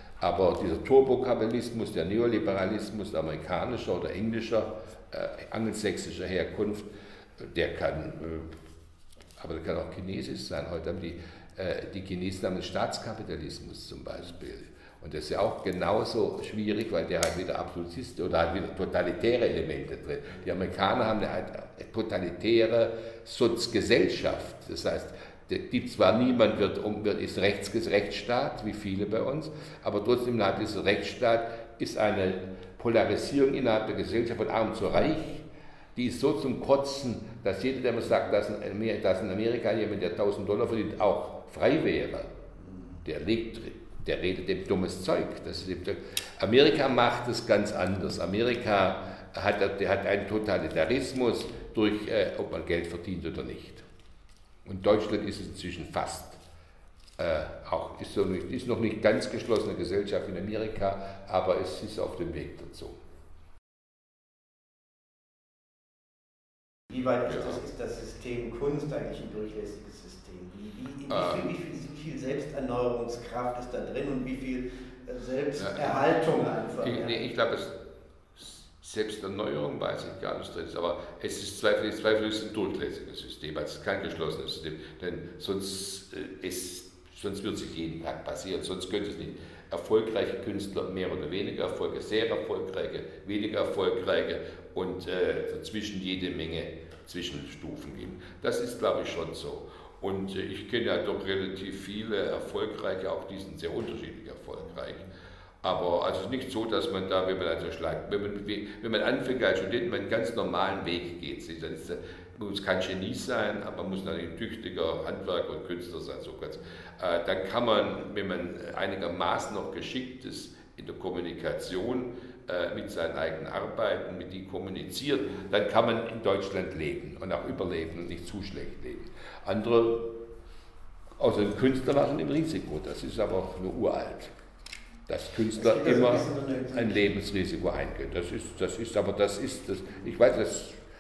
Aber dieser Turbokapitalismus, der Neoliberalismus, der amerikanischer oder englischer, äh, angelsächsischer Herkunft, der kann, äh, aber der kann auch chinesisch sein. Heute haben die, äh, die Chinesen haben den Staatskapitalismus zum Beispiel. Und das ist ja auch genauso schwierig, weil der halt wieder Absolutist oder hat wieder totalitäre Elemente drin. Die Amerikaner haben eine, totalitäre Sozialgesellschaft. Das heißt, die zwar niemand wird, wird ist Rechts, Rechtsstaat, wie viele bei uns, aber trotzdem innerhalb dieses Rechtsstaat ist eine Polarisierung innerhalb der Gesellschaft von arm zu reich, die ist so zum Kotzen, dass jeder, der mir sagt, dass in, Amerika jemand, der 1000 Dollar verdient, auch frei wäre, der legt der redet dem dummes Zeug. Das Amerika macht es ganz anders. Amerika hat, hat einen Totalitarismus durch, äh, ob man Geld verdient oder nicht. Und Deutschland ist es inzwischen fast. Äh, auch ist, so nicht, ist noch nicht ganz geschlossene Gesellschaft in Amerika, aber es ist auf dem Weg dazu. Wie weit ist, das, ist das System Kunst eigentlich ein durchlässiges System? Wie, wie, ähm, wie, viel, wie, viel, Selbsterneuerungskraft ist da drin und wie viel äh, Selbsterhaltung ja, einfach? Ich, nee, ich glaube, Selbsterneuerung weiß ich gar nicht drin, aber es ist zweifellos, zweifellos ein durchlässiges System, also kein geschlossenes System, denn sonst, äh, es, sonst wird sich jeden Tag passieren, sonst könnte es nicht erfolgreiche Künstler, mehr oder weniger erfolgreiche, sehr erfolgreiche, weniger erfolgreiche und äh, dazwischen jede Menge Zwischenstufen geben. Das ist, glaube ich, schon so. Und äh, ich kenne ja doch relativ viele erfolgreiche, auch die sind sehr unterschiedlich erfolgreich. Aber also es ist nicht so, dass man da, wenn man also schlägt, wenn man, wenn man anfängt als Student, einen ganz normalen Weg geht, man muss kein Genie sein, aber man muss natürlich ein tüchtiger Handwerker und Künstler sein, so ganz. Äh, dann kann man, wenn man einigermaßen noch geschickt ist in der Kommunikation, äh, mit seinen eigenen Arbeiten, mit die kommuniziert, dann kann man in Deutschland leben und auch überleben und nicht zu schlecht leben. Andere, außer Künstler, waren im Risiko, das ist aber nur uralt. Dass Künstler das immer ein Lebensrisiko eingehen. Das ist, das ist, aber das ist, das, ich weiß, das,